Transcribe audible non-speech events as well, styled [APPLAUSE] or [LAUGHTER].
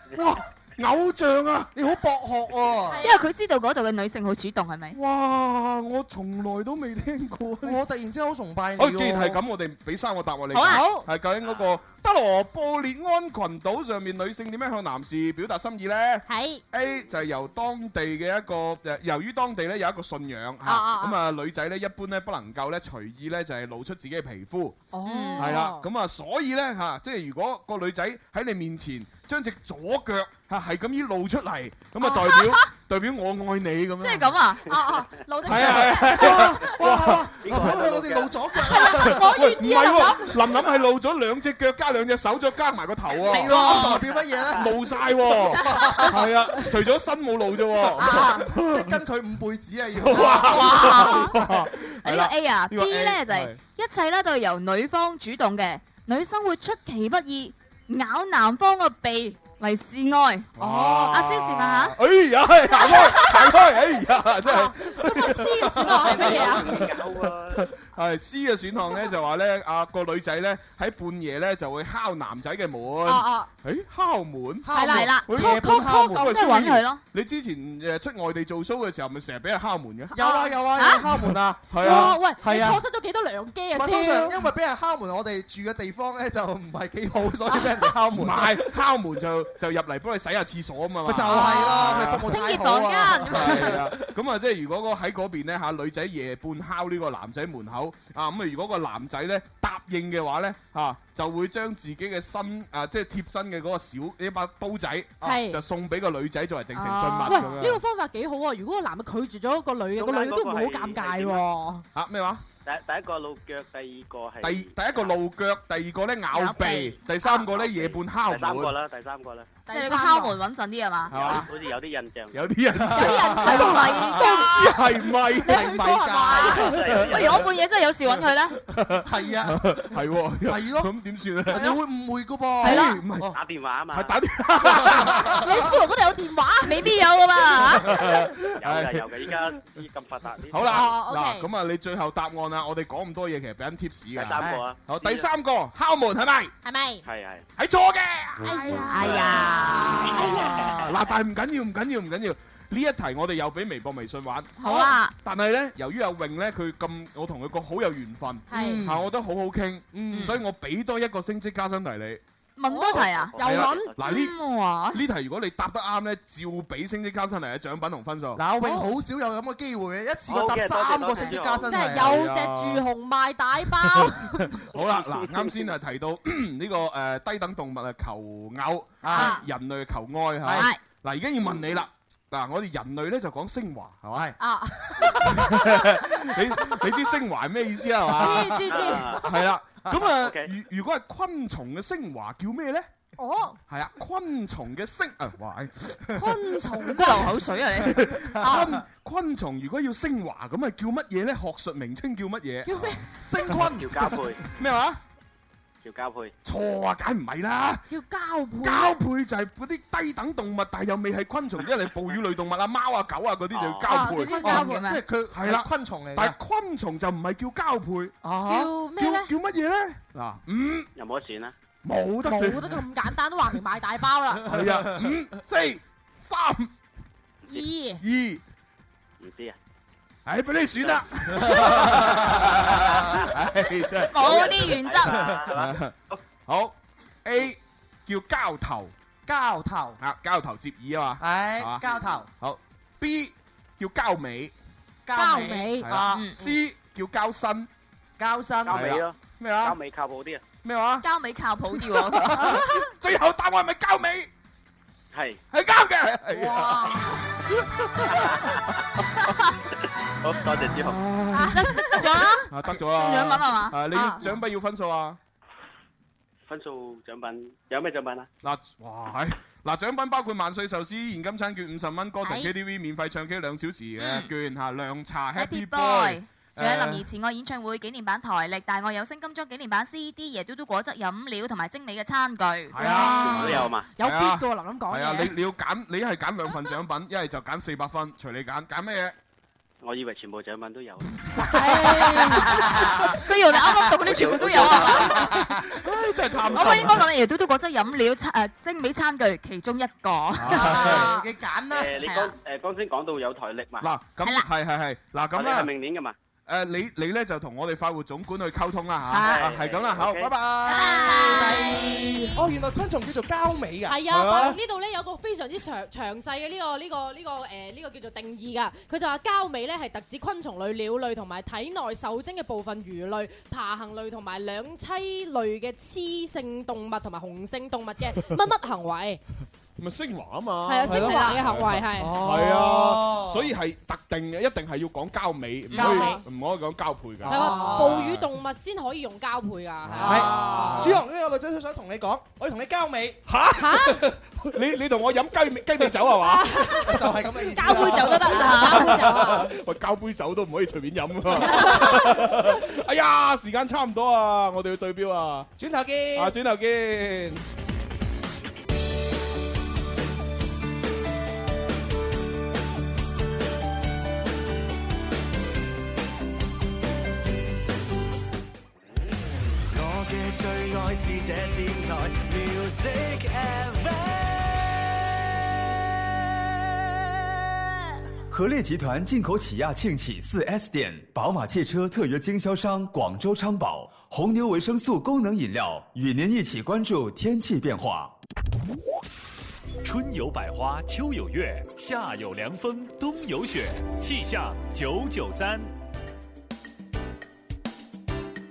哇偶像啊！你好博學喎。因為佢知道嗰度嘅女性好主動，係咪？哇，我從來都未聽過呢我突然之間好崇拜你哦，喎。既然係咁，我哋俾三個答案你。好啊好係究竟嗰個德羅布列安群島上面女性點樣向男士表達心意呢係 A 就係由當地嘅一個誒，由於當地咧有一個信仰嚇，啊啊啊咁啊女仔咧一般咧不能夠咧隨意咧就係露出自己嘅皮膚，哦係啦，咁啊所以咧嚇，即係如果個女仔喺你面前將隻左腳嚇係咁樣露出嚟，咁啊代表代表我愛你咁樣。即係咁啊！哦 [LAUGHS] 哦，老丁，係啊 [LAUGHS] 係啊。哇哇哇！邊個係咁我哋露咗腳，我喂，願唔意係啊，喎，林林係露咗兩隻腳加兩隻手，再加埋個頭係喎，代喎，表乜嘢咧？露晒喎，係啊，除咗身冇露啫喎，即係跟佢五輩子啊！要哇！係呢個啦 A 啊呢個，B 咧 A，就係係一切咧都係由女方主動嘅，女生會出其不意咬男方個鼻嚟示愛。哦，阿蕭示範下，哎呀，係行開，行開，哎呀，真係咁啊 C 嘅選項係乜嘢啊？狗啊？係 C 嘅選項咧，就話咧，啊個女仔咧喺半夜咧就會敲男仔嘅哦門，哦，誒敲門，係啦係啦喂夜半敲門喂咁即係揾佢。咯。你之前誒出外地做 show 嘅時候，咪成日俾人敲門嘅，有啊有啊，有敲門啊！係哇啊，喂，你係啊錯失咗幾多良機啊唔係通常先？因為俾人敲門，我哋住嘅地方咧就唔係幾好，所以俾人哋敲唔門。係敲門就就入嚟幫你洗下廁所啊嘛咪。就係啦，咪服務清太潔好房啊！間，係 [LAUGHS] 啊，咁啊，即係如果個喺嗰邊咧嚇，女仔夜半敲呢個男仔門口啊，咁啊，如果個男仔咧答應嘅話咧嚇，就會將自己嘅身啊，即係貼身嘅嗰個小一把刀仔，係就送俾個女仔作為定情信物啊喂，咁呢個樣。方法幾好啊！如果個男嘅拒絕咗個女嘅，個女嘅都唔會好尷尬喎。啊咩話？第第一個露腳，第二個係第第一個露腳，第二個咧咬咬鼻鼻，第三個咧夜半敲啊第三個門，啦，第三個啦，即係你個敲門穩陣啲係嘛？係嘛？好似有啲印象。有啲人就有啲人係咪？知係咪？你去過 [LAUGHS] 係嘛？不如我半夜真係有事揾佢咧。係啊， [LAUGHS] 係喎，係咯咁點算咧？哎你會誤會噶噃。係啦唔係，打電話啊嘛，係打 [LAUGHS] 啲你舒豪嗰度有電話？未必有 [LAUGHS] 噶嘛，有嘅有嘅，依家依咁發達呢啲。好啦，哦嗱， ，OK 咁啊，你最後答案案啦，我哋講咁多嘢其實俾緊 tips 㗎。第三個啊好，第三個敲門係咪？係咪？係係。係錯嘅。哎呀，哎呀，嗱，啊但係唔緊要，唔緊要，唔緊要。呢一題我哋又俾微博、微信玩。好啊。但係呢，由於阿穎呢，佢咁，我同佢個好有緣分，係嗯嚇，我覺得好好傾，所以我俾多一個升職加薪題你。問多題啊？哦係啦嗱呢嗯喎呢題如果你答得啱呢，照俾升職加薪題嘅獎品同分數。嗱，我永好少有咁嘅機會嘅，一次過好搭嘅多謝三多個謝升職多謝加薪真係嚟啊有隻住紅賣大包， [LAUGHS] 好啦，嗱，啱先啊提到 [CLEARS THROAT] 呢個誒低等動物啊求偶，啊人類求愛嚇。係嗱，而家要問你啦，嗱，我哋人類咧就講升華係嘛？啊， [LAUGHS] 你你知升華係咩意思啊？係嘛？知知知，啊係啦，咁啊， OK 如如果係昆蟲嘅升華叫咩咧？哦，係啊，昆蟲嘅升啊，哇！哎昆蟲流口水啊你！昆昆蟲如果要升華，咁係叫乜嘢咧？學術名稱叫乜嘢？叫咩？升坤調交配，咩話？調 [LAUGHS] 交配，錯啊，梗唔係啦。叫交配，交配就係嗰啲低等動物，但係又未係昆蟲，因為哺乳類動物啊，貓啊、狗啊嗰啲就哦嗰叫啲叫交配。交哦配哦即係佢係啦昆蟲嚟但係嘅。昆蟲就唔係叫交配，啊， [LAUGHS] 叫咩叫咧？叫乜嘢咧？嗱，五有冇得選啊？冇得冇選，得咁簡單，都話明賣大包啦。係啊，五四三二二，唔知啊。唉，俾你選啦。唉，真係冇啲原則，啊好 A 叫交頭交頭，啊，交頭接耳啊嘛。唉啊，交頭，好 à? B 叫交尾交交尾，尾係啊，嗯 à? ，C 叫交身交身，交 à? 尾咯，咩交話？尾靠譜啲啊。咩話？交尾靠譜 [LAUGHS] 啲喎。最後答案係咪交尾？係，係交嘅。係啊哇！好多謝朱紅。得咗啦，啊，得咗中獎品係啦！嘛？啊，你啊獎品要分數啊！分數獎品有咩獎 à? 品啊？嗱，哇，係嗱，獎品包括萬歲壽司現金餐券五十蚊，歌神係 KTV 免費唱 K 兩小時嘅嗯券嚇，涼茶 Happy Happy Boy Boy，。仲有林誒怡慈愛演唱會紀念版台歷、大愛有聲金鐘紀念版 CD、椰嘟嘟果汁飲料同埋精美嘅餐具。係啊都有嘛？有必係啊嘅喎，林林講係啊，你嘢。你要揀，你係揀兩份獎品，一 [LAUGHS] 係就揀四百分，隨你揀，揀咩我以為全部獎品都有。佢由你啱啱讀嗰啲全部都 [LAUGHS] 有啊！嘢？唉，真係我覺得貪應心該。講椰嘟嘟果汁飲料、誒精美餐具其中一個。係你揀啦，誒，你剛誒剛先講到有台歷嘛？嗱，咁係啦係係係，嗱我咁哋係啦，明年噶嘛？誒你你咧就同我哋快活總管去溝通啦嚇，係啊係咁啦，好， OK 拜拜。係哦，原來昆蟲叫做交尾㗎。係啊，八六呢度咧有個非常之詳詳細嘅呢個呢個呢個誒呢個叫做定義㗎。佢就話交尾咧係特指昆蟲類、鳥類同埋體內受精嘅部分魚類、爬行類同埋兩棲類嘅雌性動物同埋雄性動物嘅 [LAUGHS] 乜乜行為， [LAUGHS] 咪升華啊嘛係啊，升華嘅行為係。係哦啊，所以係特定嘅，一定係要講交尾，唔交可以尾唔可以講交配係㗎。啊，哺乳動物先可以用交配㗎，係啊朱紅呢個女仔想同你講，我要同你交尾，你你同我飲雞尾雞尾酒係 [LAUGHS] 嘛？就係咁嘅意思啦。交配酒都得啊，交配啊酒啊，喂，交杯酒都唔可以隨便飲 [LAUGHS] 啊！哎呀，時間差唔多啊，我哋要對標啊！轉頭啊，見。轉頭見。我嘅最愛是這電台 Music FM。合列集团进口起亚庆起四 S 店、宝马汽车特约经销商广州昌宝、红牛维生素功能饮料，与您一起关注天气变化。春有百花，秋有月，夏有凉风，冬有雪。气象九九三，